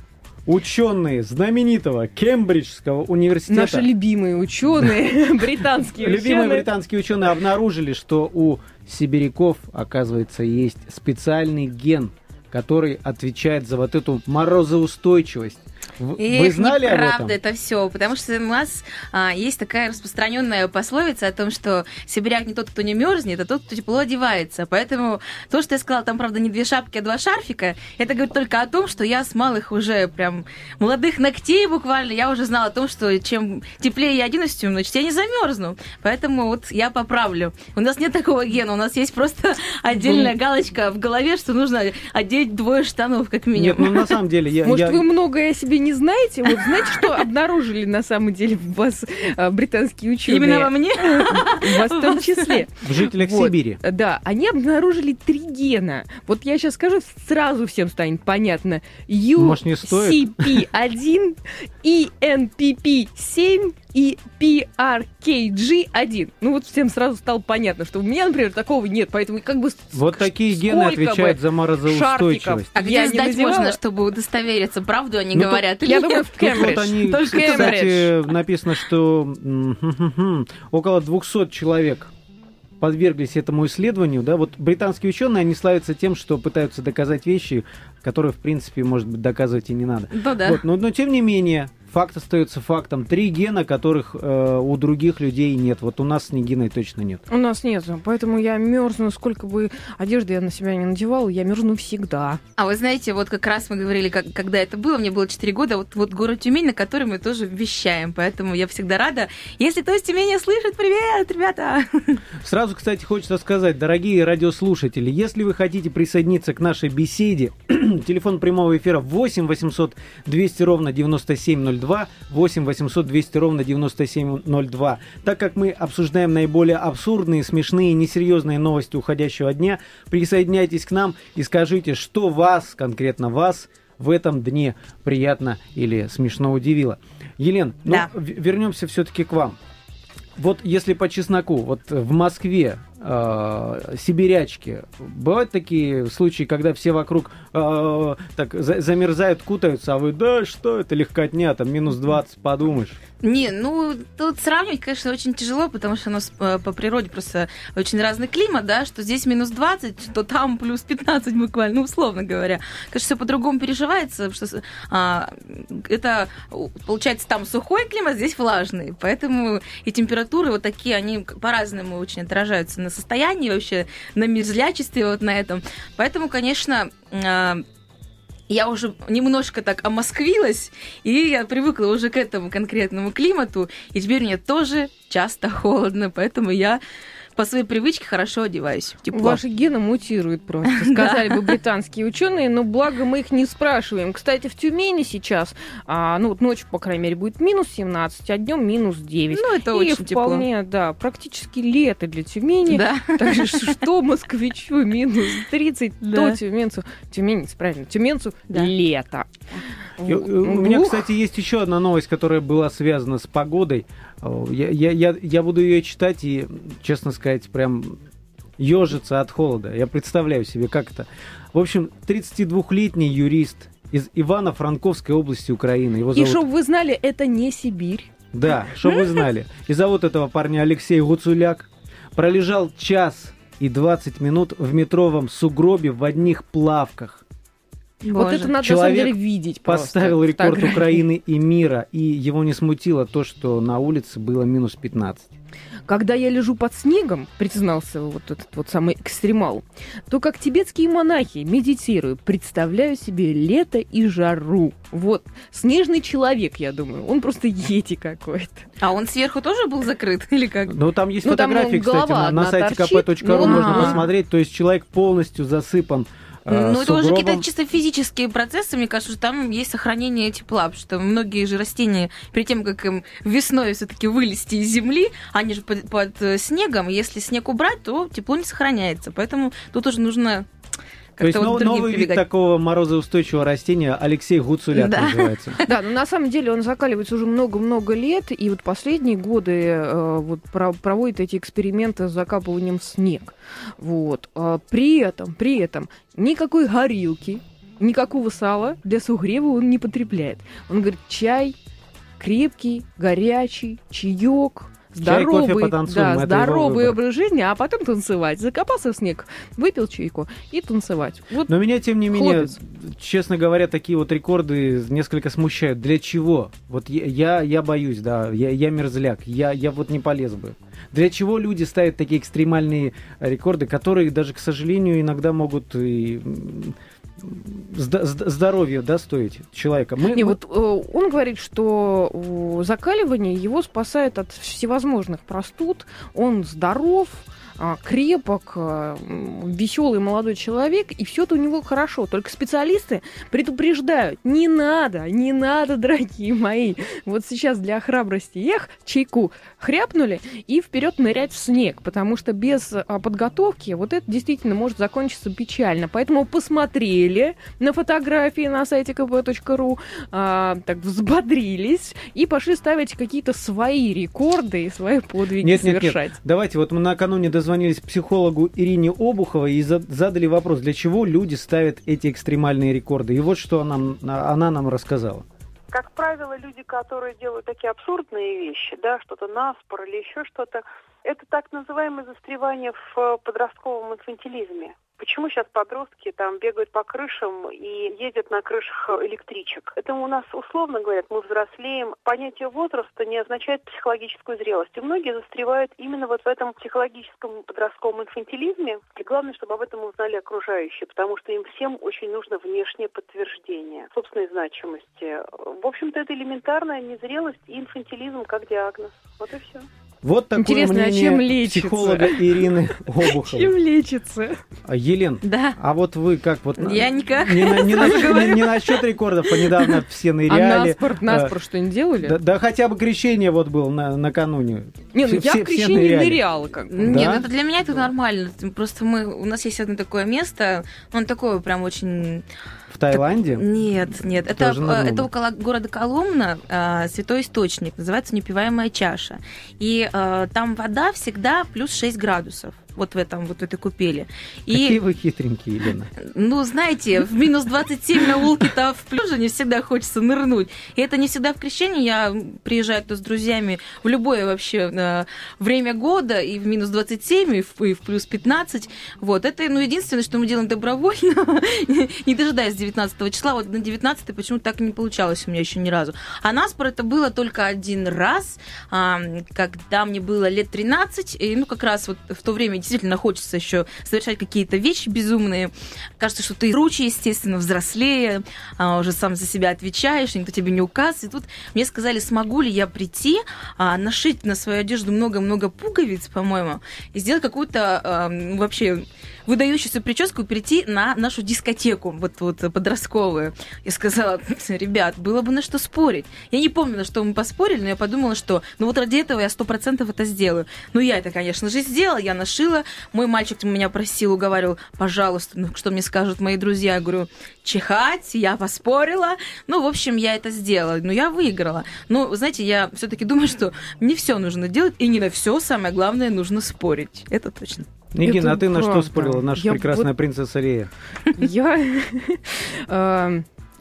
ученые знаменитого Кембриджского университета, Наши любимые ученые, британские любимые ученые. британские ученые обнаружили, что у сибиряков, оказывается, есть специальный ген, который отвечает за вот эту морозоустойчивость. Вы знали об неправда это все, потому что у нас а, есть такая распространенная пословица о том, что сибиряк не тот, кто не мерзнет, а тот, кто тепло одевается. Поэтому то, что я сказала, там, правда, не две шапки, а два шарфика, это говорит только о том, что я с малых уже прям молодых ногтей буквально, я уже знала о том, что чем теплее я оденусь, тем значит я не замерзну. Поэтому вот я поправлю. У нас нет такого гена, у нас есть просто отдельная галочка в голове, что нужно одеть двое штанов, как Нет, минимум. ну на самом деле я... Может, я- вы многое себе не знаете? Вот знаете, что обнаружили на самом деле в вас а, британские ученые? Именно во мне? В вас в том числе. в жителях Вот. Сибири. Да, они обнаружили три гена. Вот я сейчас скажу, сразу всем станет понятно. Может, не стоит? UCP1, ENPP7 и PRKG1. Ну вот всем сразу стало понятно, что у меня, например, такого нет, поэтому как бы... Вот такие гены отвечают за морозоустойчивость. А где не сдать можно, чтобы удостовериться, правду они Ну, говорят или Я думаю, в Кембридж. вот они, Только кстати, Кембридж. написано, что около 200 человек подверглись этому исследованию, да, вот британские ученые, они славятся тем, что пытаются доказать вещи, которые, в принципе, может быть, доказывать и не надо. Ну да. Вот, но, но тем не менее, факт остается фактом. Три гена, которых э, у других людей нет. Вот у нас с Нигиной точно нет. У нас нет, поэтому я мерзну, сколько бы одежды я на себя не надевала, я мерзну всегда. А вы знаете, вот как раз мы говорили, как, когда это было, мне было 4 года, вот, вот город Тюмень, на который мы тоже вещаем, поэтому я всегда рада. Если кто из Тюмени слышит, привет, ребята! Сразу, кстати, хочется сказать, дорогие радиослушатели, если вы хотите присоединиться к нашей беседе, телефон прямого эфира 8 800 200 ровно 9702, 8 800 200 ровно 9702. Так как мы обсуждаем наиболее абсурдные, смешные, несерьезные новости уходящего дня, присоединяйтесь к нам и скажите, что вас, конкретно вас, в этом дне приятно или смешно удивило. Елен, ну, Да. в- вернемся все-таки к вам. Вот если по чесноку, вот в Москве э, сибирячки. Бывают такие случаи, когда все вокруг э, так за- замерзают, кутаются, а вы, да что это легкотня, там минус 20, подумаешь. Не, ну, тут сравнивать, конечно, очень тяжело, потому что у нас э, по природе просто очень разный климат, да, что здесь минус 20, что там плюс 15 буквально, ну, условно говоря. Конечно, все по-другому переживается, что а, это, получается, там сухой климат, здесь влажный, поэтому и температуры вот такие, они по-разному очень отражаются на состоянии вообще, на мерзлячестве вот на этом. Поэтому, конечно, а, я уже немножко так омосквилась, и я привыкла уже к этому конкретному климату, и теперь мне тоже часто холодно, поэтому я по своей привычке хорошо одеваюсь тепло. Ваши гены мутируют просто, сказали бы британские ученые, но благо мы их не спрашиваем. Кстати, в Тюмени сейчас, а, ну вот ночью, по крайней мере, будет минус 17, а днем минус 9. Ну, это И очень тепло. вполне, да, практически лето для Тюмени. Да. Так же, что москвичу минус 30, Да. то тюменцу, тюменец, правильно, тюменцу Да. лето. Э, У меня, кстати, есть еще одна новость, которая была связана с погодой. Э, Я, я, я, я буду ее читать и, честно сказать, прям ежиться от холода. Я представляю себе, как это. В общем, 32-летний юрист из Ивано-Франковской области Украины. Его И зовут... чтобы вы знали, это не Сибирь. Да, чтобы вы знали. И зовут этого парня Алексей Гуцуляк. Пролежал час и 20 минут в метровом сугробе в одних плавках. Вот Боже. это надо Человек на самом деле видеть. просто, Поставил рекорд фотографии. Украины и мира, и его не смутило то, что на улице было минус 15. Когда я лежу под снегом, признался вот этот вот самый экстремал, то как тибетские монахи медитирую, представляю себе лето и жару. Вот, снежный человек, я думаю, он просто ети какой-то. А он сверху тоже был закрыт или как? Но там есть Ну, там, фотографии, ну, кстати, на, на сайте kp.ru Ну, можно а. посмотреть. То есть человек полностью засыпан э, ну, это уже какие-то чисто физические процессы, мне кажется, что там есть сохранение тепла, потому что многие же растения, перед тем, как им весной все-таки вылезти из земли, они же под, под, э, снегом, если снег убрать, то тепло не сохраняется. Поэтому тут уже нужно То есть вот другим новый вид такого морозоустойчивого растения Алексей Гуцуляк Да. называется. Да, но на самом деле он закаливается уже много-много лет, и вот последние годы э, вот про- проводит эти эксперименты с закапыванием в снег. Вот. А При этом, при этом никакой горилки, никакого сала для сугрева он не потребляет. Он говорит, чай крепкий, горячий, чаек, Кофе, здоровый, потанцуем, да, здоровый образ жизни, а потом танцевать. Закопался в снег, выпил чайку и танцевать. Вот Но меня, тем не менее, Хлопец. честно говоря, такие вот рекорды несколько смущают. Для чего? Вот я, я, я боюсь, да, я, я мерзляк, я, я вот не полез бы. Для чего люди ставят такие экстремальные рекорды, которые даже, к сожалению, иногда могут и здоровье да, стоить человека. Мы, Не, мы- вот э, он говорит, что э, закаливание его спасает от всевозможных простуд. Он здоров, крепок, веселый молодой человек, и все это у него хорошо. Только специалисты предупреждают, не надо, не надо, дорогие мои. Вот сейчас для храбрости эх, чайку хряпнули и вперед нырять в снег, потому что без а, подготовки вот это действительно может закончиться печально. Поэтому посмотрели на фотографии на сайте kp.ru, а, так взбодрились и пошли ставить какие-то свои рекорды и свои подвиги Нет, нет, нет. совершать. Давайте, вот мы накануне дозвонились психологу Ирине Обуховой и за- задали вопрос, для чего люди ставят эти экстремальные рекорды. И вот что она, она нам рассказала. Как правило, люди, которые делают такие абсурдные вещи, да, что-то наспор или еще что-то, это так называемое застревание в э, подростковом инфантилизме. Почему сейчас подростки там бегают по крышам и ездят на крышах электричек? Это у нас условно говорят, мы взрослеем. Понятие возраста не означает психологическую зрелость. И многие застревают именно вот в этом психологическом подростковом инфантилизме. И главное, чтобы об этом узнали окружающие, потому что им всем очень нужно внешнее подтверждение собственной значимости. В общем-то, это элементарная незрелость и инфантилизм как диагноз. Вот и все. Вот такое Интересно, а мнение чем лечится? психолога Ирины Чем Обуховой. лечится? А, Елен, Да. а вот вы как вот... Я никак. Не, на- не, не- не насчет рекордов, а недавно все А ныряли. наспор, наспор что-нибудь делали? Да, да хотя бы крещение вот был на, накануне. Не, ну Все- я в крещении ныряли. ныряла как бы. Нет, Да? это для меня это нормально. Просто мы, у нас есть одно такое место, он такое прям очень... В Таиланде? Нет, нет, это, э, это около города Коломна, э, святой источник, называется непиваемая чаша. И э, там вода всегда плюс 6 градусов. Вот в этом, вот в этой купели. Какие вы хитренькие, Елена. Ну, знаете, в минус 27 на улке-то в пляже не всегда хочется нырнуть. И это не всегда в крещении. Я приезжаю то с друзьями в любое вообще э, время года, и в минус 27, и в, и в плюс 15. Вот. Это, ну, единственное, что мы делаем добровольно, не дожидаясь 19 числа. Вот на 19 почему-то так и не получалось у меня еще ни разу. А наспор это было только один раз, когда мне было лет 13, и, ну, как раз вот в то время действительно хочется еще совершать какие-то вещи безумные. Кажется, что ты круче, естественно, взрослее, а, уже сам за себя отвечаешь, никто тебе не указывает. И тут мне сказали, смогу ли я прийти, а, нашить на свою одежду много-много пуговиц, по-моему, и сделать какую-то а, вообще выдающуюся прическу прийти на нашу дискотеку, вот, вот подростковую. Я сказала, ребят, было бы на что спорить. Я не помню, на что мы поспорили, но я подумала, что ну вот ради этого я сто процентов это сделаю. Ну, я это, конечно же, сделала, я нашила. Мой мальчик меня просил, уговаривал, пожалуйста, ну, что мне скажут мои друзья. Я говорю, чихать, я поспорила. Ну, в общем, я это сделала. Но я выиграла. Но, знаете, я все-таки думаю, что не все нужно делать, и не на все, самое главное, нужно спорить. Это точно. Нигина, а ты на что правда. спорила, наша Я прекрасная вот- принцесса Лея? Я... эм,